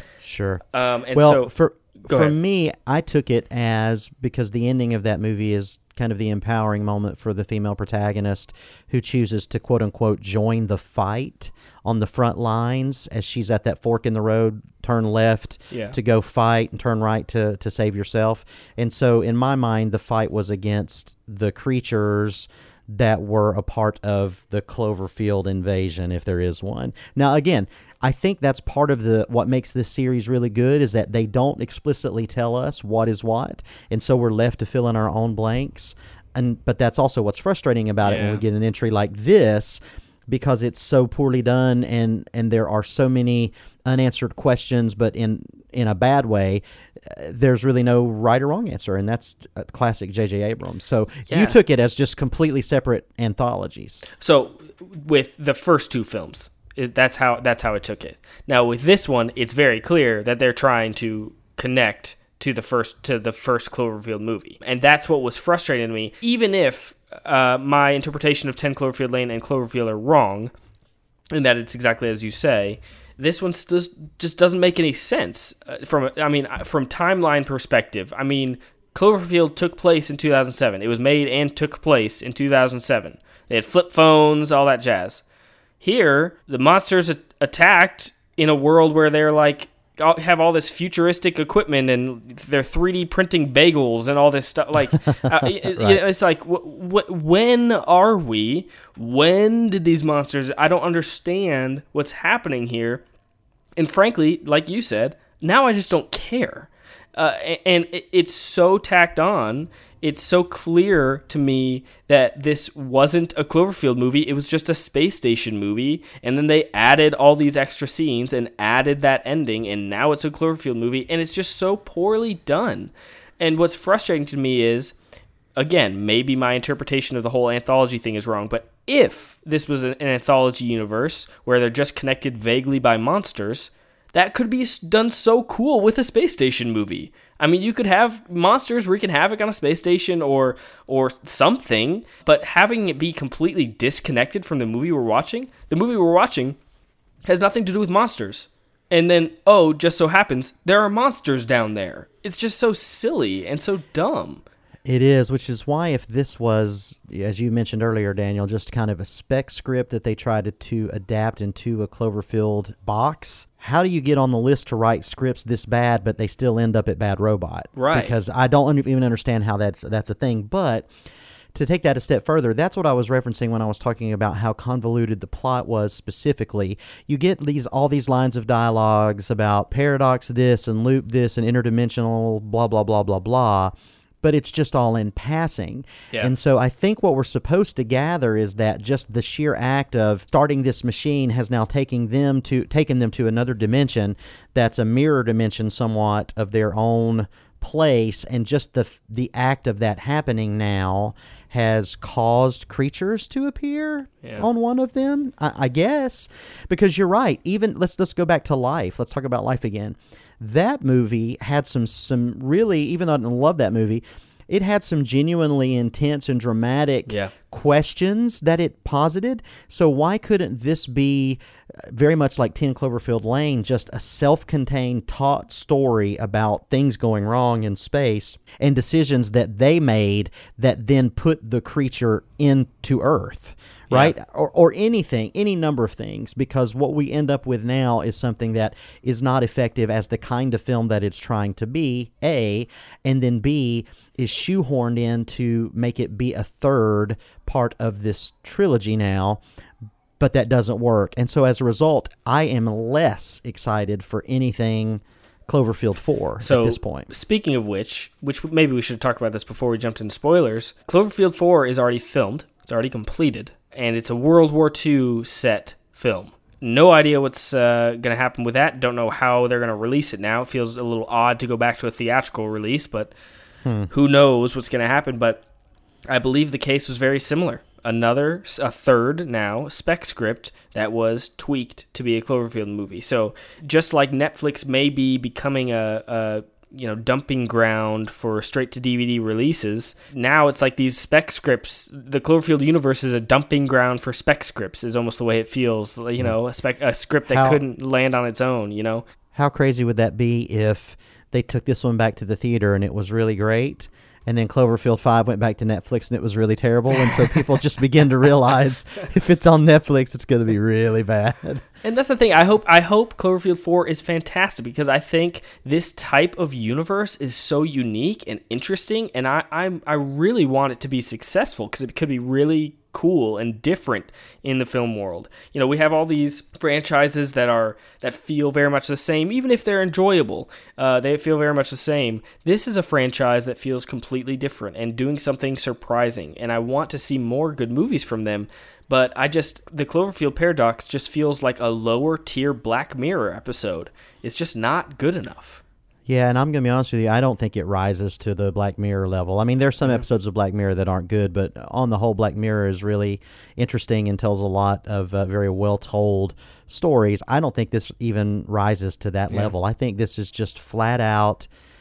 Sure. Um, and well, so for for ahead. me, I took it as because the ending of that movie is kind of the empowering moment for the female protagonist who chooses to quote unquote join the fight on the front lines as she's at that fork in the road, turn left Yeah. to go fight and turn right to to save yourself. And so in my mind the fight was against the creatures that were a part of the Cloverfield invasion, if there is one. Now, again, I think that's part of the what makes this series really good is that they don't explicitly tell us what is what, and so we're left to fill in our own blanks. And but that's also what's frustrating about it when we get an entry like this because it's so poorly done and and there are so many unanswered questions but in in a bad way uh, there's really no right or wrong answer. And that's classic JJ Abrams. So Yeah. you took it as just completely separate anthologies. So with the first two films, it, that's how that's how I took it. Now with this one, it's very clear that they're trying to connect to the first to the first Cloverfield movie, and that's what was frustrating to me. Even if uh, my interpretation of Ten Cloverfield Lane and Cloverfield are wrong, and that it's exactly as you say. This one still just doesn't make any sense uh, from I mean uh, from timeline perspective. I mean Cloverfield took place in 2007. It was made and took place in 2007. They had flip phones, all that jazz. Here, the monsters a- attacked in a world where they're like have all this futuristic equipment and they're 3D printing bagels and all this stuff. Like, uh, Right. it's like, wh- wh- when are we? When did these monsters? I don't understand what's happening here. And frankly, like you said, now I just don't care. Uh, and it's so tacked on. It's so clear to me that this wasn't a Cloverfield movie. It was just a space station movie. And then they added all these extra scenes and added that ending. And now it's a Cloverfield movie. And it's just so poorly done. And what's frustrating to me is again, maybe my interpretation of the whole anthology thing is wrong, but if this was an, an anthology universe where they're just connected vaguely by monsters, that could be done so cool with a space station movie. I mean, you could have monsters wreaking havoc on a space station or or something, but having it be completely disconnected from the movie we're watching, the movie we're watching has nothing to do with monsters. And then, oh, just so happens there are monsters down there. It's just so silly and so dumb. It is, which is why if this was, as you mentioned earlier, Daniel, just kind of a spec script that they tried to, to adapt into a Cloverfield box, how do you get on the list to write scripts this bad, but they still end up at Bad Robot? Right. Because I don't even understand how that's that's a thing. But to take that a step further, that's what I was referencing when I was talking about how convoluted the plot was specifically. You get these all these lines of dialogues about paradox this and loop this and interdimensional blah blah blah blah blah but it's just all in passing. Yeah. And so I think what we're supposed to gather is that just the sheer act of starting this machine has now taken them to taken them to another dimension that's a mirror dimension somewhat of their own place and just the the act of that happening now has caused creatures to appear Yeah. on one of them I, I guess because you're right even let's let's go back to life let's talk about life again that movie had some some really even though I didn't love that movie it had some genuinely intense and dramatic Yeah. questions that it posited. So why couldn't this be uh, very much like 10 Cloverfield Lane, just a self-contained taut story about things going wrong in space and decisions that they made that then put the creature into Earth? Right? Or, or anything, any number of things, because what we end up with now is something that is not effective as the kind of film that it's trying to be, A, and then B, is shoehorned in to make it be a third part of this trilogy now. But that doesn't work. And so as a result, I am less excited for anything Cloverfield 4 So at this point. Speaking of which, which maybe we should have talked about this before we jumped into spoilers. Cloverfield 4 is already filmed. It's already completed, and it's a World War II set film. No idea what's uh, going to happen with that. Don't know how they're going to release it now. It feels a little odd to go back to a theatrical release, but Hmm. who knows what's going to happen. But I believe the case was very similar. Another, a third now, spec script that was tweaked to be a Cloverfield movie. So just like Netflix may be becoming a, a you know dumping ground for straight to DVD releases, now it's like these spec scripts. The Cloverfield universe is a dumping ground for spec scripts. Is almost the way it feels. You hmm. know, a spec a script that How- couldn't land on its own. You know. How crazy would that be if they took this one back to the theater and it was really great? And then Cloverfield 5 went back to Netflix and it was really terrible. And so people just begin to realize if it's on Netflix, it's going to be really bad. And that's the thing. I hope I hope Cloverfield 4 is fantastic because I think this type of universe is so unique and interesting and I I, I really want it to be successful because it could be really cool and different in the film world. You know, we have all these franchises that are that feel very much the same even if they're enjoyable. Uh, they feel very much the same. This is a franchise that feels completely different and doing something surprising and I want to see more good movies from them. But I just the Cloverfield paradox just feels like a lower tier Black Mirror episode. It's just not good enough. Yeah, and I'm going to be honest with you, I don't think it rises to the Black Mirror level. I mean, there's some episodes of Black Mirror that aren't good, but on the whole, Black Mirror is really interesting and tells a lot of uh, very well told stories. I don't think this even rises to that Yeah. level. I think this is just flat out.